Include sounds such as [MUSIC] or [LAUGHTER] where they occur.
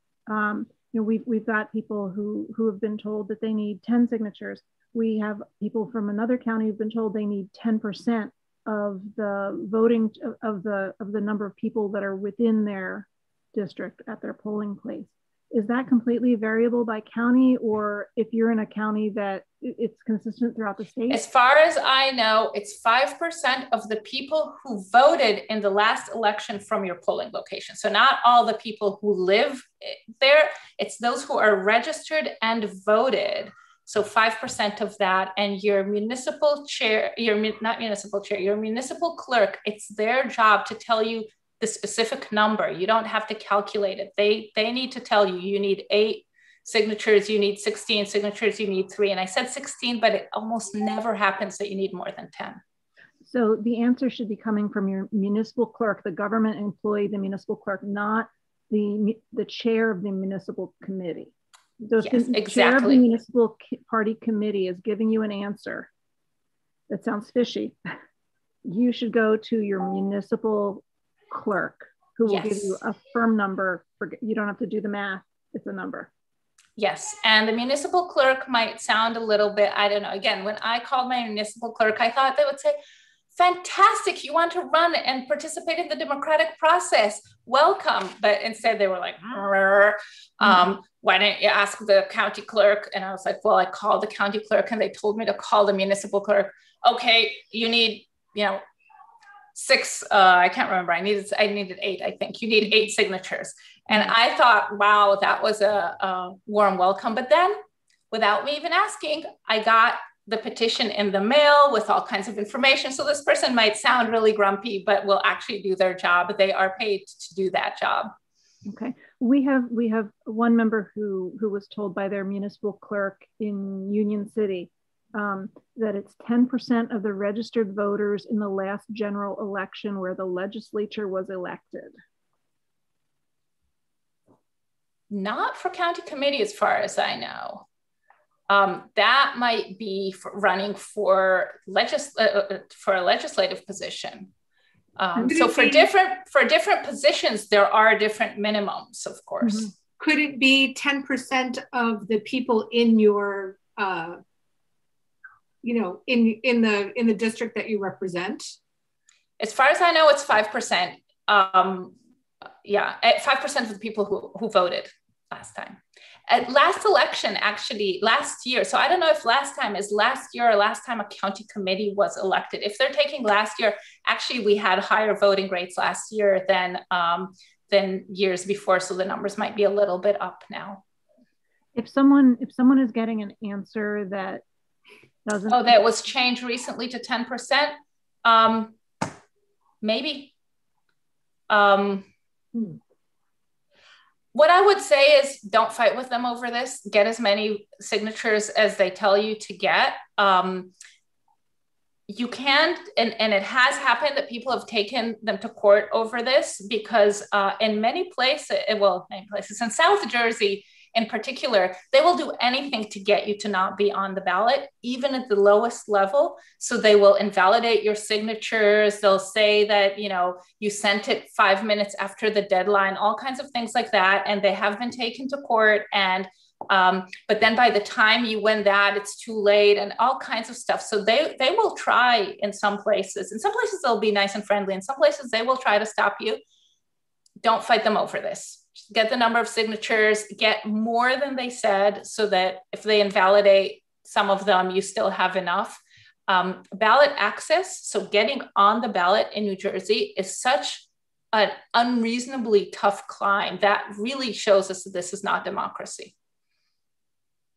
You know, we've, we've got people who, who have been told that they need 10 signatures. We have people from another county who've been told they need 10% of the voting of the, of the number of people that are within their district at their polling place is that completely variable by county or if you're in a county that it's consistent throughout the state? As far as i know it's 5% of the people who voted in the last election from your polling location. So not all the people who live eh, there it's those who are registered and voted. So 5% of that and your municipal chair your not municipal chair your municipal clerk it's their job to tell you the specific number. You don't have to calculate it. They they need to tell you you need eight signatures, you need 16 signatures, you need three. And I said 16, but it almost never happens that you need more than 10. So the answer should be coming from your municipal clerk, the government employee, the municipal clerk, not the, the chair of the municipal committee. So yes, the exactly. chair of the municipal party committee is giving you an answer that sounds fishy, [LAUGHS] you should go to your municipal clerk who will yes. give you a firm number. For, you don't have to do the math, it's a number. Yes, and the municipal clerk might sound a little bit, I don't know. Again, when I called my municipal clerk, I thought they would say, fantastic, you want to run and participate in the democratic process. Welcome. But instead, they were like, mm-hmm. um, why didn't you ask the county clerk? And I was like, well, I called the county clerk and they told me to call the municipal clerk. Okay, you need, you know, six uh, i can't remember. I needed i needed eight i think. You need [LAUGHS] eight signatures. And i thought wow that was a, a, warm welcome. But then without me even asking i got the petition in the mail with all kinds of information. So this person might sound really grumpy but will actually do their job. They are paid to do that job. Okay. We have we have one member who who was told by their municipal clerk in union city um, that it's 10% of the registered voters in the last general election where the legislature was elected. Not for county committee, as far as I know. Um, that might be for running for legis- uh, uh for a legislative position. Um, so for different for different positions, there are different minimums, of course. Mm-hmm. Could it be 10% of the people in your uh, you know in in the in the district that you represent as far as i know it's 5% um yeah 5% of the people who, who voted last time at last election, actually, last year. So I don't know if last time is last year or last time a county committee was elected. If they're taking last year, actually, we had higher voting rates last year than um, than years before. So the numbers might be a little bit up now. If someone if someone is getting an answer that doesn't oh that was changed recently to ten percent, um, maybe. Um, hmm what I would say is don't fight with them over this. Get as many signatures as they tell you to get. Um, you can, and, and it has happened that people have taken them to court over this because uh, in many places, well, many places in South Jersey, in particular, they will do anything to get you to not be on the ballot, even at the lowest level. So they will invalidate your signatures. They'll say that, you know, you sent it five minutes after the deadline, all kinds of things like that. And they have been taken to court. And um, but then by the time you win that, it's too late and all kinds of stuff. So they they will try in some places. In some places they'll be nice and friendly. In some places they will try to stop you. Don't fight them over this get the number of signatures, get more than they said, so that if they invalidate some of them, you still have enough. Um, ballot access, so getting on the ballot in New Jersey, is such an unreasonably tough climb that really shows us that this is not democracy.